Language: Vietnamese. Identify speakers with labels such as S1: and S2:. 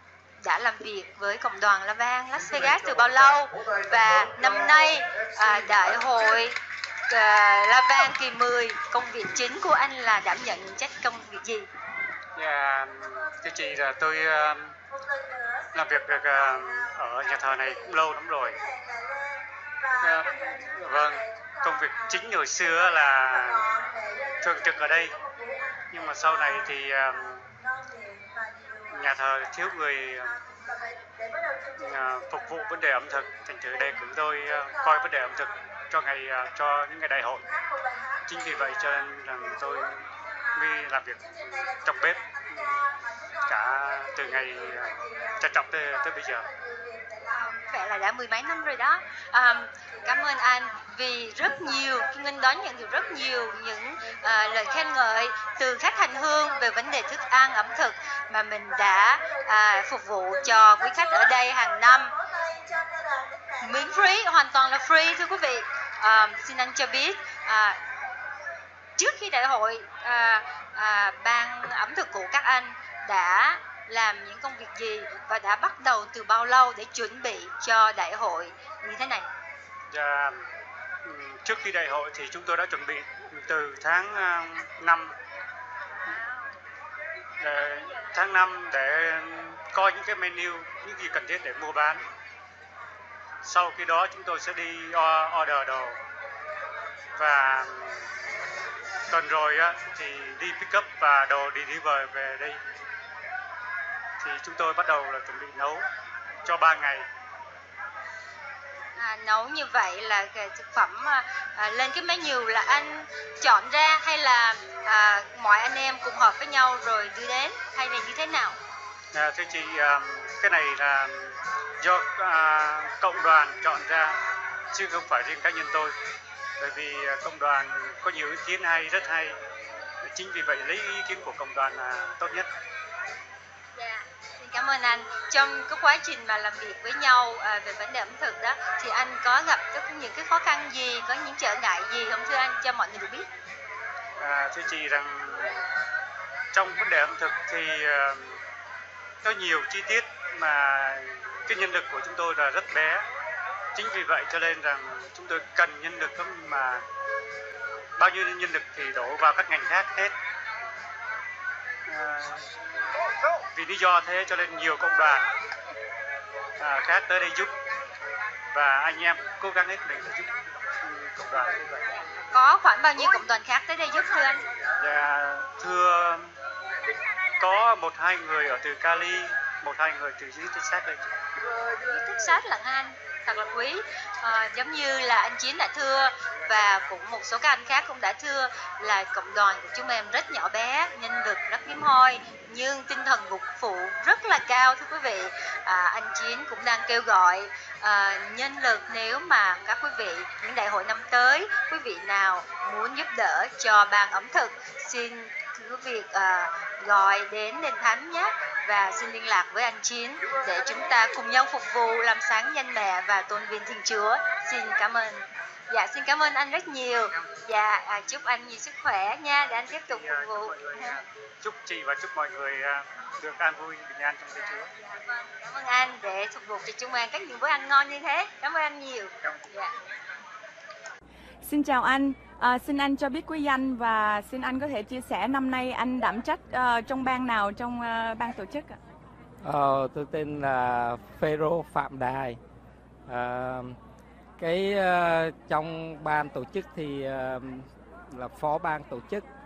S1: đã làm việc với cộng đoàn La Vang Las Vegas từ bao lâu? Và năm nay à, đại hội uh, La Vang kỳ 10 công việc chính của anh là đảm nhận những trách công việc gì?
S2: Dạ, thưa chị là tôi uh, làm việc được uh, ờ, ở nhà thờ này cũng lâu lắm rồi. Uh, vâng, công việc chính hồi xưa là thường trực ở đây, nhưng mà sau này thì uh, nhà thờ thiếu người uh, phục vụ vấn đề ẩm thực, thành thử đề cử tôi uh, coi vấn đề ẩm thực cho ngày à, cho những ngày đại hội. Chính vì vậy cho nên là tôi mới làm việc trong bếp. Cả từ ngày à, trà trọng tới, tới bây giờ.
S1: Vậy là đã mười mấy năm rồi đó. À, cảm ơn anh vì rất nhiều Kim Ngân đón nhận được rất nhiều những à, lời khen ngợi từ khách hành hương về vấn đề thức ăn ẩm thực mà mình đã à, phục vụ cho quý khách ở đây hàng năm. Miễn phí hoàn toàn là free thưa quý vị à, xin anh cho biết à, trước khi đại hội à, à, ban ẩm thực của các anh đã làm những công việc gì và đã bắt đầu từ bao lâu để chuẩn bị cho đại hội như thế này?
S2: Dạ, trước khi đại hội thì chúng tôi đã chuẩn bị từ tháng à, 5 ờ, để, tháng 5 để coi những cái menu những gì cần thiết để mua bán sau khi đó chúng tôi sẽ đi order đồ. Và tuần rồi á, thì đi pick up và đồ đi deliver về đây. Thì chúng tôi bắt đầu là chuẩn bị nấu cho 3 ngày.
S1: À, nấu như vậy là cái thực phẩm à, à, lên cái menu là anh chọn ra hay là à, mọi anh em cùng hợp với nhau rồi đưa đến? Hay là như thế nào?
S2: À, thưa chị cái này là do à, cộng đoàn chọn ra chứ không phải riêng cá nhân tôi. Bởi vì à, công đoàn có nhiều ý kiến hay rất hay. Chính vì vậy lấy ý kiến của công đoàn là tốt nhất.
S1: Dạ xin cảm ơn anh. Trong cái quá trình mà làm việc với nhau à, về vấn đề ẩm thực đó thì anh có gặp những cái khó khăn gì có những trở ngại gì không thưa anh cho mọi người được biết?
S2: À, thưa chị rằng trong vấn đề ẩm thực thì uh, có nhiều chi tiết mà cái nhân lực của chúng tôi là rất bé. Chính vì vậy cho nên rằng chúng tôi cần nhân lực lắm mà bao nhiêu nhân lực thì đổ vào các ngành khác hết. À, vì lý do thế cho nên nhiều cộng đoàn à, khác tới đây giúp. Và anh em cố gắng hết mình để giúp cộng đoàn như vậy.
S1: Có khoảng bao nhiêu cộng đoàn khác tới đây giúp thưa anh?
S2: Dạ thưa có một hai người ở từ Cali một hai người từ dưới Texas đây.
S1: Texas là anh thật là quý. À, giống như là anh Chiến đã thưa và cũng một số các anh khác cũng đã thưa là cộng đoàn của chúng em rất nhỏ bé nhân lực rất hiếm hoi nhưng tinh thần phục vụ rất là cao thưa quý vị. À, anh Chiến cũng đang kêu gọi à, nhân lực nếu mà các quý vị những đại hội năm tới quý vị nào muốn giúp đỡ cho ban ẩm thực xin quý vị à, gọi đến đền thánh nhé và xin liên lạc với anh Chiến để chúng ta cùng nhau phục vụ làm sáng danh mẹ và tôn vinh Thiên Chúa. Xin cảm ơn. Dạ xin cảm ơn anh rất nhiều. Dạ à, chúc anh nhiều sức khỏe nha để anh tiếp tục phục vụ.
S2: Chúc chị và chúc mọi người được an vui bình an trong Thiên Chúa.
S1: Dạ, vâng. Cảm ơn anh để phục vụ cho chúng em các những bữa ăn ngon như thế. Cảm ơn anh nhiều. Dạ.
S3: Xin chào anh, à, xin anh cho biết quý danh và xin anh có thể chia sẻ năm nay anh đảm trách uh, trong ban nào trong uh, ban tổ chức ạ?
S4: Ờ, tôi tên là Phêrô Phạm Đài. À, cái uh, trong ban tổ chức thì uh, là phó ban tổ chức